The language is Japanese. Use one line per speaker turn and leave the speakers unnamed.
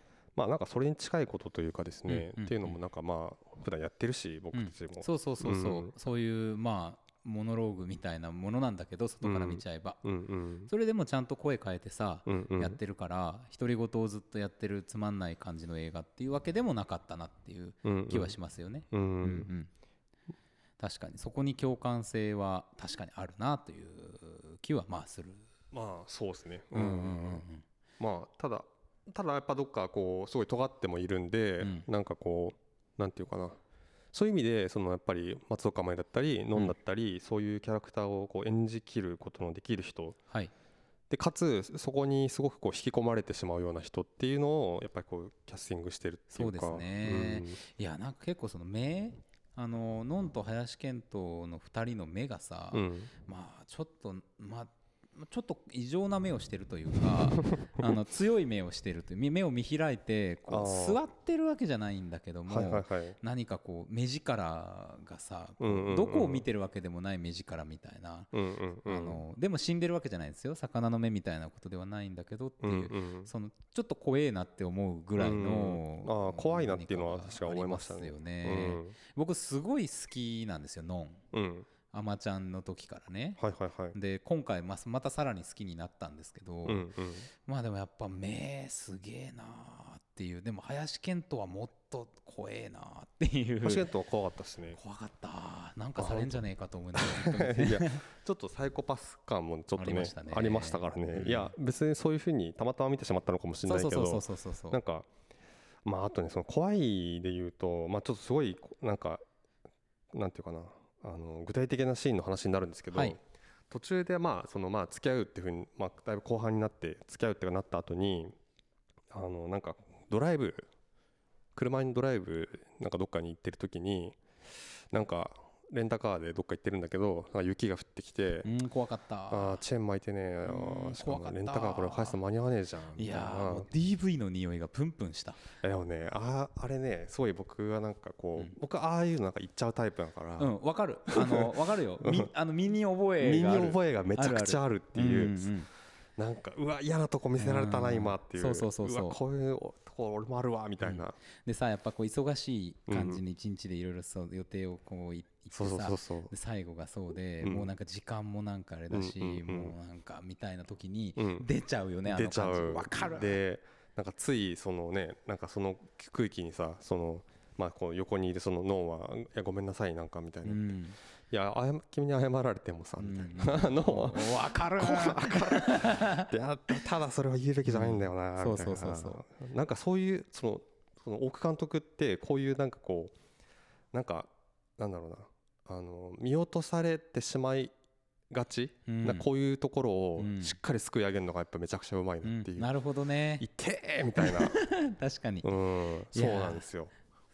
まあなんかそれに近いことというかですね、
うん
っていうのもなんかまあ普段やってるし僕たちも、
そうそうそうそう、
うん
そういうまあモノローグみたいなものなんだけど外から見ちゃえば、
うんうん
それでもちゃんと声変えてさ、
うんうん
やってるから独り言をずっとやってるつまんない感じの映画っていうわけでもなかったなっていう
うんうん
気はしますよね。
う
うん
ん
うん確かにそこに共感性は確かにあるなという気はまあする
まあそうですね
うんうんうん
まあただただやっぱどっかこうすごい尖ってもいるんで、
うん
なんかこうなんていうかなそういう意味でそのやっぱり松岡茉優だったりのんだったり、そういうキャラクターをこう演じきることのできる人
はい
でかつそこにすごくこう引き込まれてしまうような人っていうのをやっぱりこうキャスティングしてるっていうか
そうですねいやなんか結構その目あののんと林遣都の2人の目がさ、
うんうん
まあちょっとまあちょっと異常な目をしてるという かあの強い目をしてるというみ目を見開いてこ
あ
う
ー
座ってるわけじゃないんだけども、
はいはいはい
何かこう目力がさ、こう
うんうんうん
どこを見てるわけでもない目力みたいな、
うんうんうん
あのでも死んでるわけじゃないですよ魚の目みたいなことではないんだけどって
う
い
ん
う、
うん
そのちょっと怖えなって思うぐらいの、
うんあー怖いなっていうのは確かに思いましたね
何かがありますよね僕すごい好きなんですよノン
うんうん
アマちゃんの時からね、
はいはいはい
で今回ままたさらに好きになったんですけど、
うんうん
まあでもやっぱ目すげえなーっていうでも林遣都はもっと怖えなーっていう
パシケットは怖かったですね
怖かったーなんかされんじゃねえかと 思いながら本当に
い
ね
やちょっとサイコパス感もちょっとね
ありましたね
ありましたからね、
うん
いや別にそういうふうにたまたま見てしまったのかもしれ
そ
な
う
い
そう
け
そう
ど
そうそうそう
なんかまああとねその怖いで言うとまあちょっとすごいなんかなんていうかなあの具体的なシーンの話になるんですけど、
はい
途中でまあそのまあ付き合うっていうふうに、まあ、だいぶ後半になって付き合うってなった後にあのなんかドライブ車にドライブなんかどっかに行ってる時になんかレンタカーでどっか行ってるんだけどなんか雪が降ってきて、
うん怖かったー
ああチェーン巻いてねえよ
うん
しかも
怖かった
レンタカーこれ返すの間に合わねえじゃん
いやーも
み
う DV の匂いがプンプンした
たいなでもねあーあれねすごい僕はなんかこう、
うん
僕ああいうのなんか言っちゃうタイプだから、
うんわかるあ のわかるよみあの身に覚え
身
がある
に覚えがめちゃくちゃあるっていう
うんうんうん
なんかうわ嫌なとこ見せられたな
うん
今っていう
そうそうそうそう
わこういうとこ俺もあるわみたいな、
でさやっぱこう忙しい感じに一日でいろいろそう予定をこうい行
そ
っ
うそう
てさ
そうそう
で最後がそうで、
うん
もうなんか時間もなんかあれだし、
うんうんうん
もうなんかみたいな時に
うん
出ちゃうよね、あ
出
の
ちゃ
感じ
う
わかる
でなんかついそのねなんかその空気にさそのまあこう横にいるその脳はいやごめんなさいなんかみたいうな、い
ん、
や謝君に謝られてもさ
う
みたい
ん
な 脳は
わかる
いやただそれは言うべきじゃないんだよな、
うん
みたいな
そうそうそう
なんかそういうそのその大久監督ってこういうなんかこうなんかなんだろうなあの見落とされてしまいがち、
うん
なこういうところを
うん
しっかりすくい上げるのがやっぱめちゃくちゃうまいうなってい
ん
う、
なるほどね
いてえみたいな
確かに、
うん
い
そう
やー
なんですよ